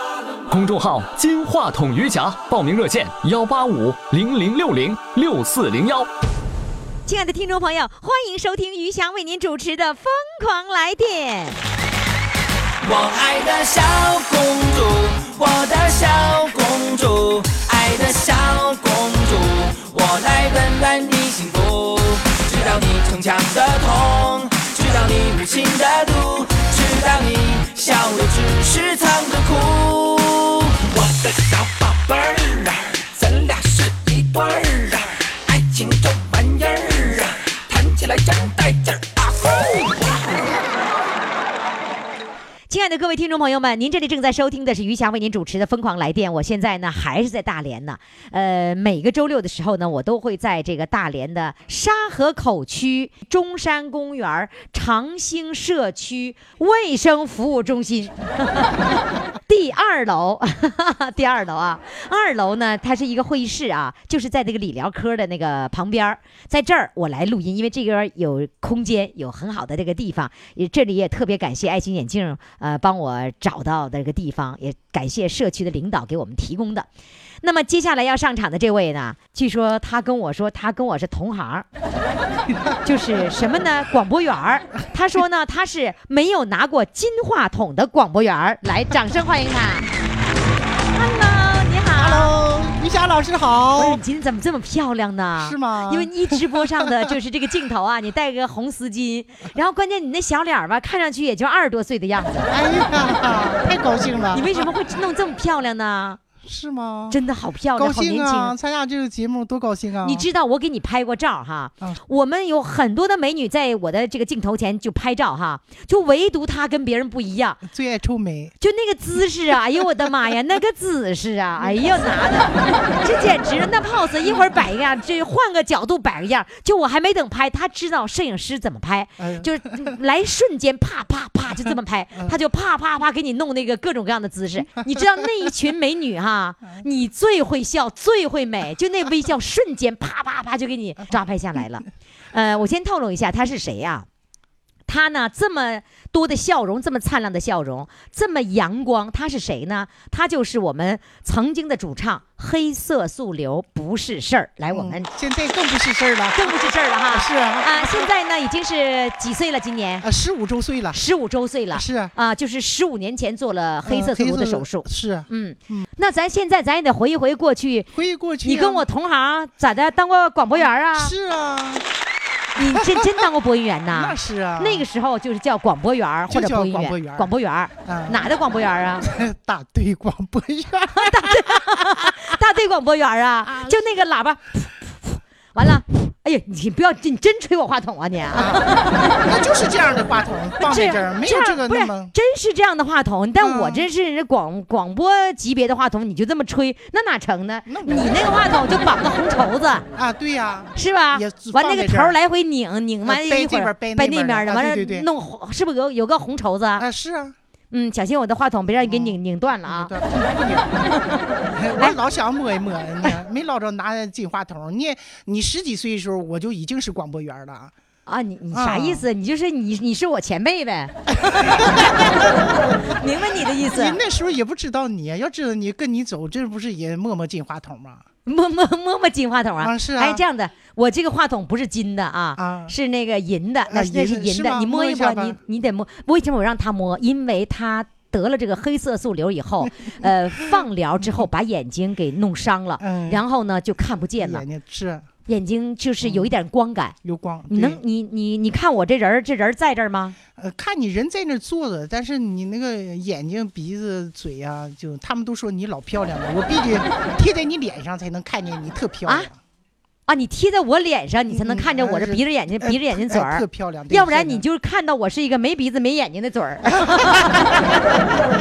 公众号“金话筒余霞”，报名热线：幺八五零零六零六四零幺。亲爱的听众朋友，欢迎收听余霞为您主持的《疯狂来电》。我爱的小公主，我的小公主，爱的小公主，我来温暖你幸福。知道你逞强的痛，知道你无情的毒，知道你笑的只是藏着哭。我的小宝贝儿啊，咱俩是一对儿啊，爱情这玩意儿啊，谈起来真带劲儿啊！亲爱的各位听众朋友们，您这里正在收听的是余霞为您主持的《疯狂来电》。我现在呢还是在大连呢，呃，每个周六的时候呢，我都会在这个大连的沙河口区中山公园长兴社区卫生服务中心第二楼，第二楼啊，二楼呢它是一个会议室啊，就是在这个理疗科的那个旁边在这儿我来录音，因为这边有空间，有很好的这个地方，也这里也特别感谢爱心眼镜。呃，帮我找到的这个地方，也感谢社区的领导给我们提供的。那么接下来要上场的这位呢，据说他跟我说，他跟我是同行，就是什么呢？广播员儿。他说呢，他是没有拿过金话筒的广播员儿。来，掌声欢迎他。霞老师不是好你。今天怎么这么漂亮呢？是吗因为一直播上的就是这个镜头啊，你戴个红丝巾，然后关键你那小脸儿吧，看上去也就二十多岁的样子。哎呀，太高兴了。你为什么会弄这么漂亮呢？是吗？真的好漂亮，高好年轻。兴啊！参加这个节目多高兴啊！你知道我给你拍过照哈，嗯我们有很多的美女在我的这个镜头前就拍照哈，就唯独她跟别人不一样，最爱臭美，就那个姿势啊，哎呦我的妈呀，那个姿势啊，哎呀拿的，这简直了，那 pose 一会儿摆个样，这换个角度摆个样，就我还没等拍，她知道摄影师怎么拍，哎就是来瞬间啪啪啪就这么拍，嗯他就啪啪啪给你弄那个各种各样的姿势。你知道那一群美女哈，你最会笑，最会美，就那微笑瞬间啪啪啪就给你 抓拍下来了。呃，我先透露一下他是谁呀、他呢这么多的笑容，这么灿烂的笑容，这么阳光，他是谁呢？他就是我们曾经的主唱，黑色素瘤不是事儿。来，我们嗯现在更不是事儿了。更不是事儿了哈。是啊，啊，现在呢已经是几岁了？今年啊，十五周岁了。十五周岁了。是啊，啊，就是十五年前做了黑色嗯素瘤的手术。是啊，嗯嗯，那咱现在咱也得回忆回忆过去。回忆过去啊。你跟我同行咋的？当过广播员啊？是啊，你真真当过播音员呐 那？是啊。那个时候就是叫广播员或者播音员，广播员广播员儿啊哪的广播员啊？大队广播员，大队广播员啊，就那个喇叭，完了，哎呀，你不要，你真吹我话筒啊你啊！那就是这样的话筒放在这这儿，没有样这个不是那么。真是这样的话筒，但我嗯这是广广播级别的话筒，你就这么吹，那哪成呢？那你那个话筒就绑个红绸子。啊，对呀，是吧也？完那个头来回拧，拧完一会儿这边儿掰掰那边的完了弄红，是不是有有个红绸子啊？啊是啊，嗯，小心我的话筒别让你给拧拧断了啊！我老想摸一摸呢，没捞着拿金话筒。你你十几岁的时候，我就已经是广播员了。啊，你你啥啊意思？你就是你你是我前辈呗？明白你的意思你？那时候也不知道你，要知道你跟你走，这不是也摸摸金话筒吗？摸摸摸摸金话筒啊？啊是啊哎，这样的，我这个话筒不是金的啊，啊是那个银的，那啊是那是银的，你摸一摸，摸一你你得摸。为什么我让他摸？因为他。得了这个黑色素瘤以后，呃，放疗之后把眼睛给弄伤了，嗯然后呢就看不见了是眼睛就是有一点光感。有光。你能你你你看我这人儿，这人儿在这儿吗？呃看你人在那儿坐着，但是你那个眼睛、鼻子、嘴呀、就他们都说你老漂亮了，我必须贴在你脸上才能看见你特漂亮。啊，你贴在我脸上，你才能嗯看见我这鼻子眼睛、哎鼻子眼睛嘴特，漂亮。要不然你就看到我是一个没鼻子没眼睛的嘴儿，